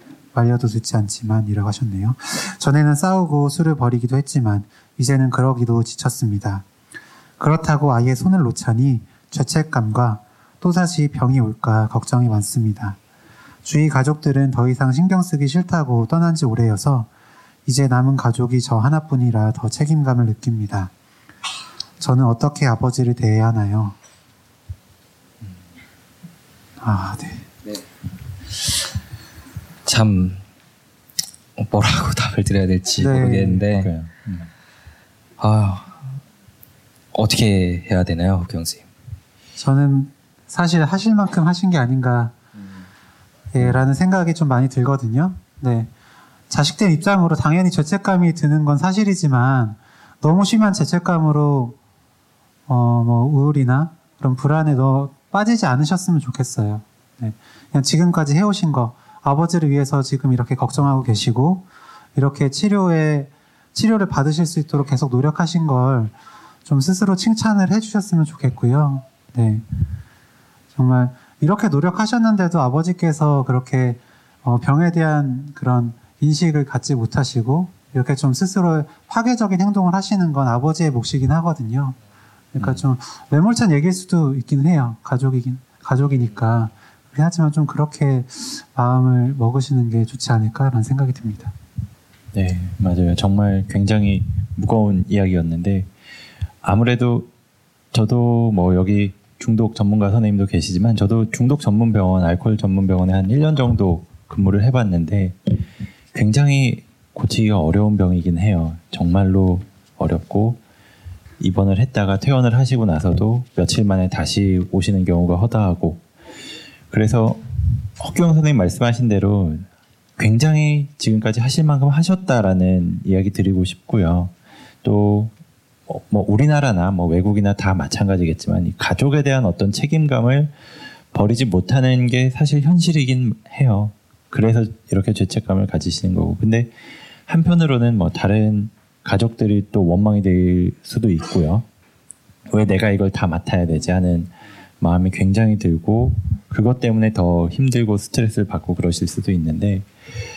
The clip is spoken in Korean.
말려도 듣지 않지만 이라고 하셨네요. 전에는 싸우고 술을 버리기도 했지만 이제는 그러기도 지쳤습니다. 그렇다고 아예 손을 놓자니 죄책감과 또 다시 병이 올까 걱정이 많습니다. 주위 가족들은 더 이상 신경 쓰기 싫다고 떠난 지 오래여서 이제 남은 가족이 저 하나뿐이라 더 책임감을 느낍니다. 저는 어떻게 아버지를 대해야 하나요? 아, 네. 참 뭐라고 답을 드려야 될지 네. 모르겠는데. 음. 아 어떻게 해야 되나요, 허경 선생님? 저는 사실 하실 만큼 하신 게 아닌가, 예, 라는 생각이 좀 많이 들거든요. 네. 자식들 입장으로 당연히 죄책감이 드는 건 사실이지만, 너무 심한 죄책감으로, 어, 뭐, 우울이나 그런 불안에 너 빠지지 않으셨으면 좋겠어요. 네. 그냥 지금까지 해오신 거, 아버지를 위해서 지금 이렇게 걱정하고 계시고, 이렇게 치료에, 치료를 받으실 수 있도록 계속 노력하신 걸 좀 스스로 칭찬을 해주셨으면 좋겠고요. 네. 정말 이렇게 노력하셨는데도 아버지께서 그렇게 어, 병에 대한 그런 인식을 갖지 못하시고 이렇게 좀 스스로 파괴적인 행동을 하시는 건 아버지의 몫이긴 하거든요. 그러니까 좀 매몰찬 얘기일 수도 있긴 해요. 가족이긴 가족이니까. 그렇긴 하지만 좀 그렇게 마음을 먹으시는 게 좋지 않을까라는 생각이 듭니다. 네, 맞아요. 정말 굉장히 무거운 이야기였는데 아무래도 저도 뭐 여기 중독 전문가 선생님도 계시지만 저도 중독 전문 병원, 알코올 전문 병원에 한 1년 정도 근무를 해 봤는데 굉장히 고치기가 어려운 병이긴 해요. 정말로 어렵고 입원을 했다가 퇴원을 하시고 나서도 며칠 만에 다시 오시는 경우가 허다하고 그래서 허경 선생님 말씀하신 대로 굉장히 지금까지 하실 만큼 하셨다라는 이야기 드리고 싶고요. 또 어, 뭐 우리나라나 뭐 외국이나 다 마찬가지겠지만 이 가족에 대한 어떤 책임감을 버리지 못하는 게 사실 현실이긴 해요. 그래서 이렇게 죄책감을 가지시는 거고. 근데 한편으로는 뭐 다른 가족들이 또 원망이 될 수도 있고요. 왜 내가 이걸 다 맡아야 되지 하는 마음이 굉장히 들고 그것 때문에 더 힘들고 스트레스를 받고 그러실 수도 있는데